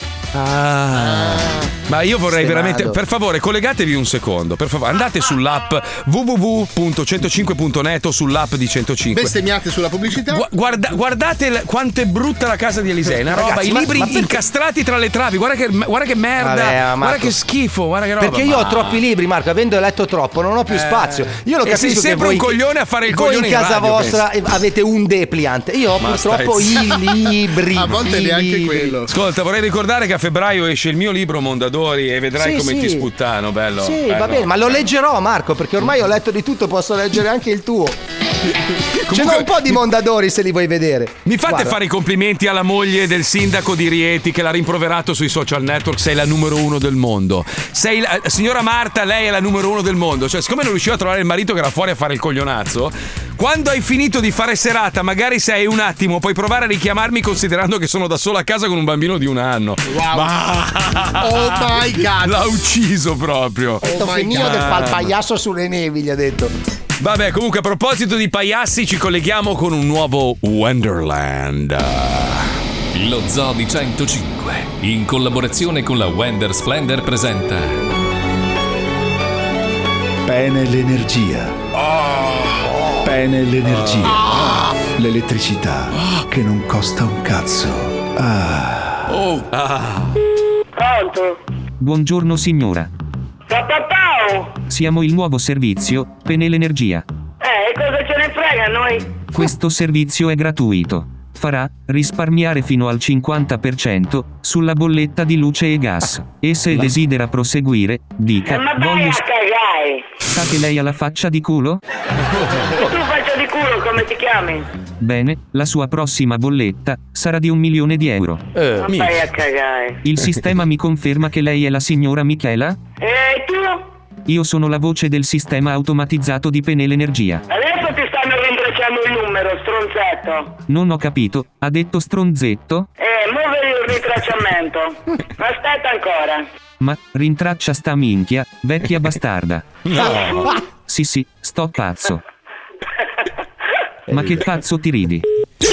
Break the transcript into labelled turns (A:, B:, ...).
A: Ah. Ma io vorrei
B: Stemado.
A: veramente, per favore, collegatevi un secondo, per favore, andate sull'app www.105.net o sull'app di 105.
C: Bestemmiate sulla pubblicità.
A: Gu- guarda- guardate l- quanto è brutta la casa di Elisei, una roba,
C: Ragazzi,
A: i
C: ma-
A: libri
C: ma perché-
A: incastrati tra le travi, guarda che, guarda che merda,
D: Vabbè, ma
A: guarda
D: Marco-
A: che schifo, guarda che roba.
D: Perché io
A: Ma-
D: ho troppi libri, Marco, avendo letto troppo, non ho più
A: Eh.
D: spazio. Io lo
A: E
D: capisco
A: sei
D: che
A: sempre
D: voi
A: un coglione a fare il
D: voi
A: coglione
D: in
A: in
D: casa
A: radio,
D: vostra avete un depliant. Io ho
A: Ma
D: purtroppo
A: stai
D: i libri.
A: A volte
D: i
A: neanche
D: libri.
A: Ascolta, vorrei ricordare che a febbraio esce il mio libro Mondadori e vedrai
D: Sì,
A: come
D: sì.
A: ti sputtano, bello.
D: Sì,
A: bello.
D: va bene, ma lo leggerò Marco, perché ormai ho letto di tutto, posso leggere anche il tuo. Ce n'ho un po' di Mondadori se li vuoi vedere.
A: Mi fate
D: Guarda.
A: fare i complimenti alla moglie del sindaco di Rieti che l'ha rimproverato sui social network, sei la numero uno del mondo. Sei la, signora Marta, lei è la numero uno del mondo. Cioè, siccome non riusciva a trovare il marito che era fuori a fare il coglionazzo, quando hai finito di fare serata, magari se hai un attimo, puoi provare a richiamarmi considerando che sono da sola a casa con un bambino di un anno.
C: Wow. Oh my God. Oh
A: L'ha ucciso proprio.
D: Questo finito del fa il pagliasso sulle nevi, gli ha detto.
A: Vabbè, comunque a proposito di paiassi ci colleghiamo con un nuovo Wonderland.
E: Lo Zoo di 105, in collaborazione con la Wender Splendor, presenta.
B: Pene l'energia. Pene l'energia. L'elettricità che non costa un cazzo. Ah.
A: Oh.
F: Pronto?
G: Buongiorno signora.
F: Papà oh. Pao!
G: Siamo il nuovo servizio, Penel Energia.
F: Eh, e cosa ce ne frega a noi?
G: Questo servizio è gratuito. Farà risparmiare fino al 50% sulla bolletta di luce e gas. E se desidera proseguire,
A: Eh,
G: dica:
F: Ma vai
G: Voglio.
F: a cagare!
G: Sa che lei ha la faccia di culo?
F: E tu faccia di culo come ti chiami?
G: Bene, la sua prossima bolletta sarà di un milione di euro.
A: Eh,
H: Eh,
F: Ma vai a cagare!
G: Il sistema mi conferma che lei è la signora Michela?
F: Eh, E tu?
G: Io sono la voce del sistema automatizzato di Penel Energia.
F: Adesso ti stanno rintracciando il numero, stronzetto!
G: Non ho capito, ha detto stronzetto?
F: Eh, muovi il ritracciamento! Aspetta ancora!
G: Ma, rintraccia sta minchia, vecchia bastarda.
F: No.
G: Sì sì, sto pazzo. Ma che cazzo ti ridi?